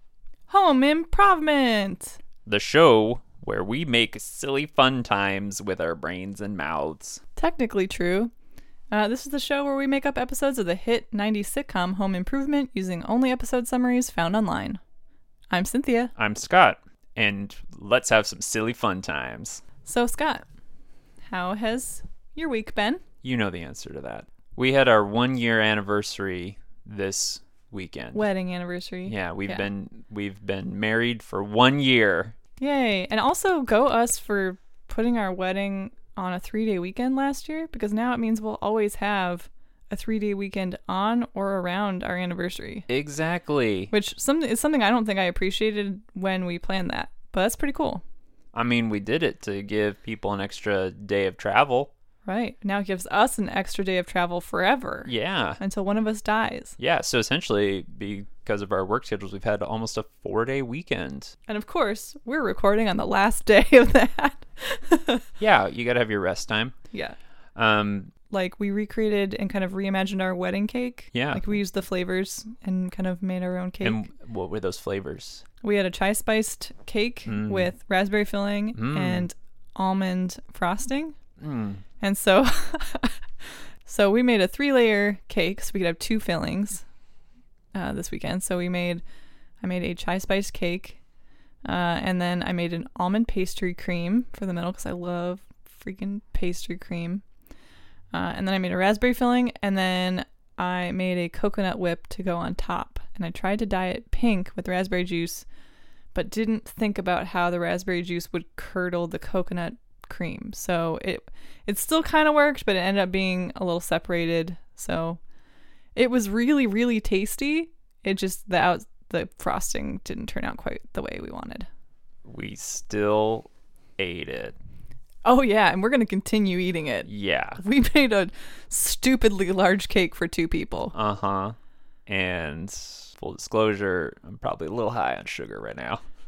Home improvement. the show where we make silly fun times with our brains and mouths. Technically true. Uh, this is the show where we make up episodes of the hit 90s sitcom Home Improvement using only episode summaries found online. I'm Cynthia. I'm Scott, and let's have some silly fun times. So, Scott, how has your week been? You know the answer to that. We had our one year anniversary this weekend. Wedding anniversary. yeah, we've been we've been married for one year. Yay. And also, go us for putting our wedding on a three day weekend last year because now it means we'll always have a three day weekend on or around our anniversary. Exactly. which some is something I don't think I appreciated when we planned that. But that's pretty cool, I mean, we did it to give people an extra day of travel. right? Now it gives us an extra day of travel forever Yeah. until one of us dies. Yeah, so essentially, because of our work schedules, we've had almost a four day weekend. And of course, we're recording on the last day of that. Yeah, you got to have your rest time. yeah. Um, Like we recreated and kind of reimagined our wedding cake. Yeah. Like we used the flavors and kind of made our own cake. and what were those flavors? we had a chai spiced cake with raspberry filling and almond frosting. And so so we made a three layer cake so we could have two fillings uh, this weekend. So we made I made a chai spiced cake uh, and then I made an almond pastry cream for the middle because I love freaking pastry cream. Uh, and then I made a raspberry filling, and then I made a coconut whip to go on top. And I tried to dye it pink with raspberry juice, but didn't think about how the raspberry juice would curdle the coconut cream. So it it still kind of worked, but it ended up being a little separated. So it was really really tasty. It just the out the frosting didn't turn out quite the way we wanted. We still ate it. Oh yeah, and we're gonna continue eating it. Yeah. We made a stupidly large cake for two people. Uh huh. And full disclosure, I'm probably a little high on sugar right now.